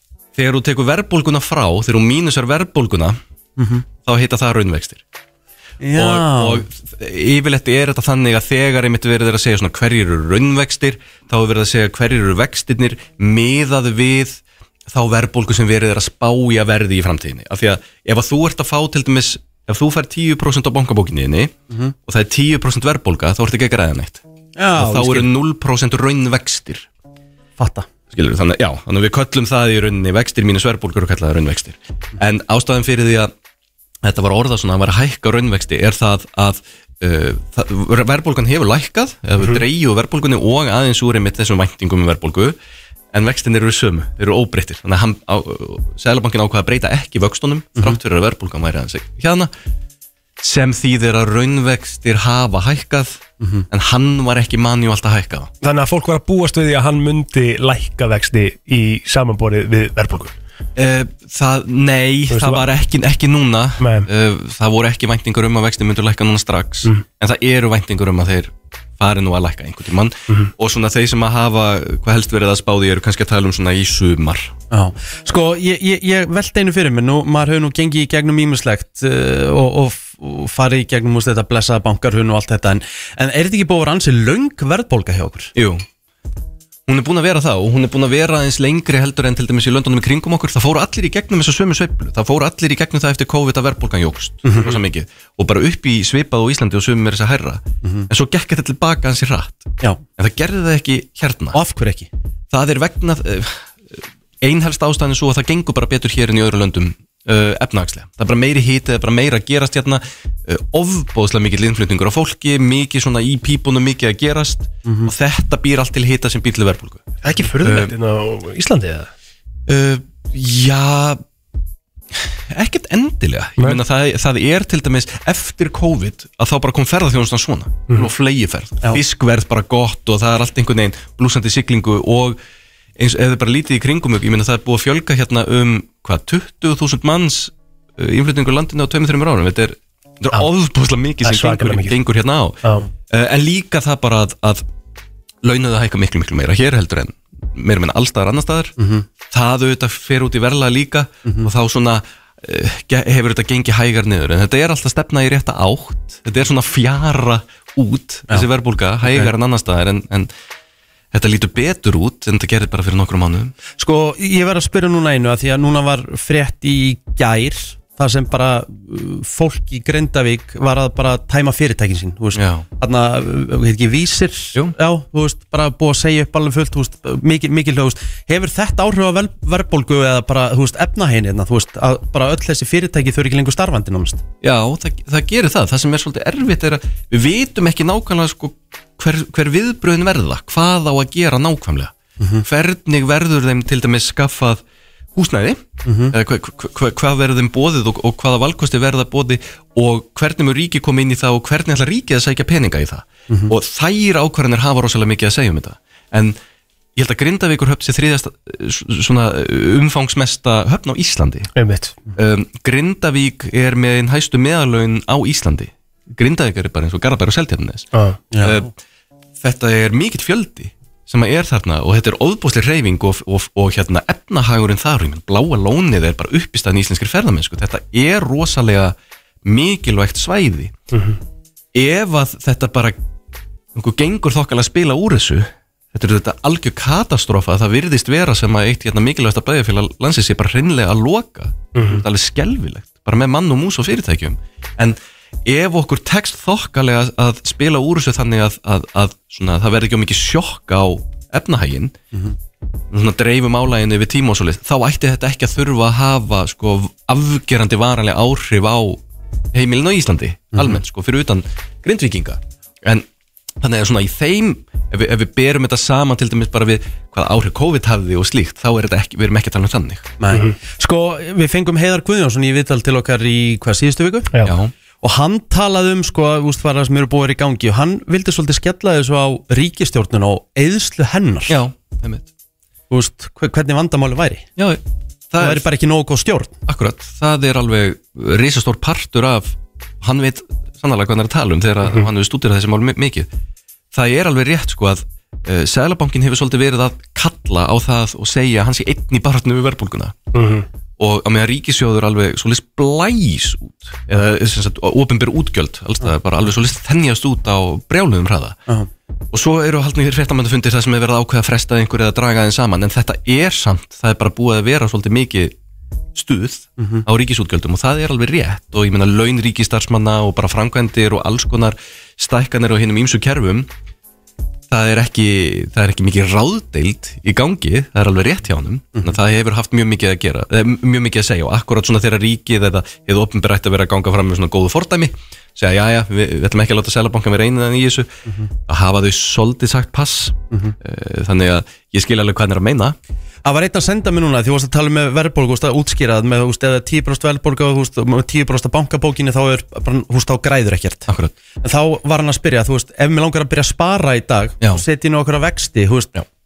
þegar þú tekur verðbólguna frá þegar þú mínusar verðbólguna Mhm. þá heita það raunvextir og, og yfirleitt er þetta þannig að þegar einmitt verið er að segja svona hverjir eru raunvextir þá er verið að segja hverjir eru vextirnir miðað við þá verðbólgu sem verið er að spája verði í framtíðinni af því að ef að þú ert að fá til dæmis ef þú fær 10% á bankabókinniðinni Mhm. og það er 10% verðbólga þá ertu ekki að græða neitt Já, og þá ég skil. eru 0% raunvextir Fatta skilur þannig, já, þannig að við köllum það í rauninni vextir mínus verðbólgur og kalla það raunvextir en ástæðan fyrir því að þetta var orðað svona að vera hækka raunvexti er það að uh, það, verðbólgan hefur lækkað, mm -hmm. Mhm. dreigju verðbólgunni og aðeins úr einmitt þessum væntingum um verðbólgu en vextin eru sömu, þeir eru óbreyttir þannig að hann, á, Sælabankin ákvaða að breyta ekki vöxtunum þrátt fyrir að verðbólgan væri aðeins hérna sem þýðir að raunvextir hafa hækkað en hann var ekki manjú alltaf að hækka það Þannig að fólk var að búast við því að hann myndi lækka vexti í samanborið við verðbólgu Uh, það, nei, Þú veist, það va- var ekki, ekki núna uh, Það voru ekki væntingur um að vexti myndur lækka núna strax Mhm. En það eru væntingur um að þeir fari nú að lækka einhvern tímann Mhm. Og svona þeir sem að hafa, hvað helst verið að spáði eru kannski að tala um svona í sumar Já, sko, ég, ég, ég veldi einu fyrir mér nú, maður hefur nú gengið í gegnum ímislegt uh, og, og, f- og farið í gegnum úst, þetta blessaða bankarhun og allt þetta en, en er þetta ekki búið að vera ansi löng verðbólga hjá okkur? Jú Hún er búin að vera það og hún er búin að vera eins lengri heldur en til dæmis í löndunum í kringum okkur Það fóru allir í gegnum þessa sömu sveiflu Það fóru allir í gegnum það eftir COVID að verðbólgan jókst Mhm. rosa mikið. Og bara upp í svipað á Íslandi og sömum er þess að hærra En svo gekk þetta tilbaka hans í hratt Mhm. Já. En það gerði það ekki hérna Og af hverju ekki? Það er vegna einhelst ástæðan er svo að það gengur bara betur hér en í öðru löndum Uh, efnagslega. Það er bara meiri hiti, það er bara meira að gerast hérna, uh, ofbóðslega mikill innflutningur á fólki, mikið svona í pípunum mikið að gerast Mhm. og þetta býr allt til hita sem býr til verðbólgu Það er ekki Eh. furðulegdin á Íslandi eða? Uh, já ekkert endilega ég meina það, það er til dæmis eftir COVID að þá bara kom ferðarþjónustan svona Mhm. og flegiferð, fiskverð bara gott og það er allt einhvern veginn blúsandi siglingu og eins ef þið bara lítið í kringum ykkur, ég meina það er búið að fjölga hérna um hvað 20.000 manns uh, innflutningur í landinu á 2-3 árum þetta er, þetta er ofbúslega mikið Það er sem gengur, svakalega mikið. gengur hérna á Já. uh, en líka það bara að, að launaðu hækka miklu miklu meira hér heldur en meira meina allstaðar annarstaðar mm -hmm. það auðvitað fer út í verla líka og þá svona uh, ge- hefur þetta gengið hægar niður en þetta er alltaf stefna í rétta átt þetta er svona fjara út þessi verðbólga, hægar en annarstaðar en, en þetta lítur betur út en þetta gerir bara fyrir nokkrum mánuðum Sko, ég verð að spyrja núna einu að því að núna var frétt í gær þar sem bara uh, fólk í Grindavík var að bara tæma fyrirtækin sín þú veist. þarna, uh, heit ekki vísir Jú. já, þú veist, bara búið að segja upp alveg fullt, þú veist, mikil, mikil þú veist, hefur þetta áhrif á vel- verðbólgu eða bara, þú veist, efnahein hérna, þú veist, að bara öll þessi fyrirtæki þau eru ekki lengur starfandi námast Já, það, það gerir það. Það sem er svolítið erfitt er að við vitum ekki nákvæmlega sko, hver, hver viðbröðin verða, hvað á að gera nákvæmlega. Hvernig verður þeim til dæmis skaffað húsnæði, Mhm. eða hva, hva, hva, hvað verður þeim bóðið og, og hvaða valkosti verða bóðið og hvernig mjög ríki koma inn í það og hvernig ætlar ríkið að sækja peninga í það. Og þær ákvarðanir hafa rosalega mikið að segja um þetta. En ég held að Grindavíkur höfn sé þriðast svona uh, umfangsmesta höfn á Íslandi Einmitt. um, Grindavík er með einn hæstu meðalögin á Íslandi Grindavík er bara eins og Garabær og Seltjarnes Já. uh, Þetta er mikill fjöldi sem að er þarna og þetta er óðbúslega reyfing og, og, og hérna efnahagurinn þar ég meina, bláa lónið er bara uppistaðin í íslenskri ferðamennsku þetta er rosalega mikilvægt svæði Mhm. ef að þetta bara einhver gengur þokkala að spila úr þessu þetta er þetta algjör katastrófa að það virðist vera sem að eitt hérna, mikilvægasta bæðafélag landsins sé bara hreinlega að loka Mhm. þetta er alveg skelvilegt, bara með mann og mús og fyrirtækjum en ef okkur tekst þokkalega að spila úr þessu þannig að, að, að svona, það verði ekki á mikið sjokk á efnahægin svona dreifum álæginu yfir tíma og svo þá ætti þetta ekki að þurfa að hafa sko, afgerandi varanlega áhrif á heimilin á Íslandi almennt, sko, fyrir utan grindvíkinga en þannig að svona í þeim ef við, ef við berum þetta saman til dæmis bara við hvað áhrif COVID hafði og slíkt þá er þetta ekki, við erum ekki að tala um þannig Nei. Sko, við fengum Heiðar Guðjónsson í viðtal til okkar í hvað síðustu viku Já. og hann talaði um sko, ústfæra sem eru búið í gangi og hann vildi svolítið skella þessu á ríkistjórnun og eðslu hennar Já, einmitt Úst, hvernig vandamáli væri Já, það, það væri bara ekki nógu góð stjórn Akkurat, það er alveg risastór partur af hann veit sannlega hvað hann er að tala um þegar mm hann hefur stúdirað þessi mál mi- mikið það er alveg rétt sko að uh, Sælabankin hefur svolítið verið að kalla á það og segja að hann sé einn í baráttunum við verðbólguna og að meðan ríkisjóður alveg svolítið blæs út eða sem sagt ofinbyr útgjöld allstað, bara alveg svolítið þennjast út á brjálunum hraða Já. og svo eru haldnir fréttamandafundir það sem er verið að ákveða að fresta einhverju eða draga þeim saman en þetta er samt, það er bara búið að vera svolítið mikið stuð Mhm. á ríkisútgjöldum og það er alveg rétt og ég meina laun ríkistarfsmanna og bara framkvæmdir og alls konar stækkanir og hinnum ímsu kerfum það er ekki, það er ekki mikið ráðdeild í gangi, það er alveg rétt hjá honum þannig að það hefur haft mjög mikið að eh, gera eða mjög mikið að segja og akkurat svona þegar ríkið eða hefur opinberætt að vera að ganga fram með svona góðu fordæmi segja já já, við, við ætlum ekki að láta selabankan vera einu þannig í þessu að hafa þau svolítið sagt pass Mhm. Eh, þannig að ég skil alveg hvað hann er að meina Það var einn að senda mér núna því þú varst að tala með verðbólgu, þú veist að útskýra það með þú veist eða 10% verðbólgu og þú veist með 10% af bankabókinni þá er bara, þú veist þá græður ekkert. Akkurat. En þá var hann að spyrja, þú veist, ef mér langar að byrja að spara í dag og setja inn okkur að vexti, þú veist,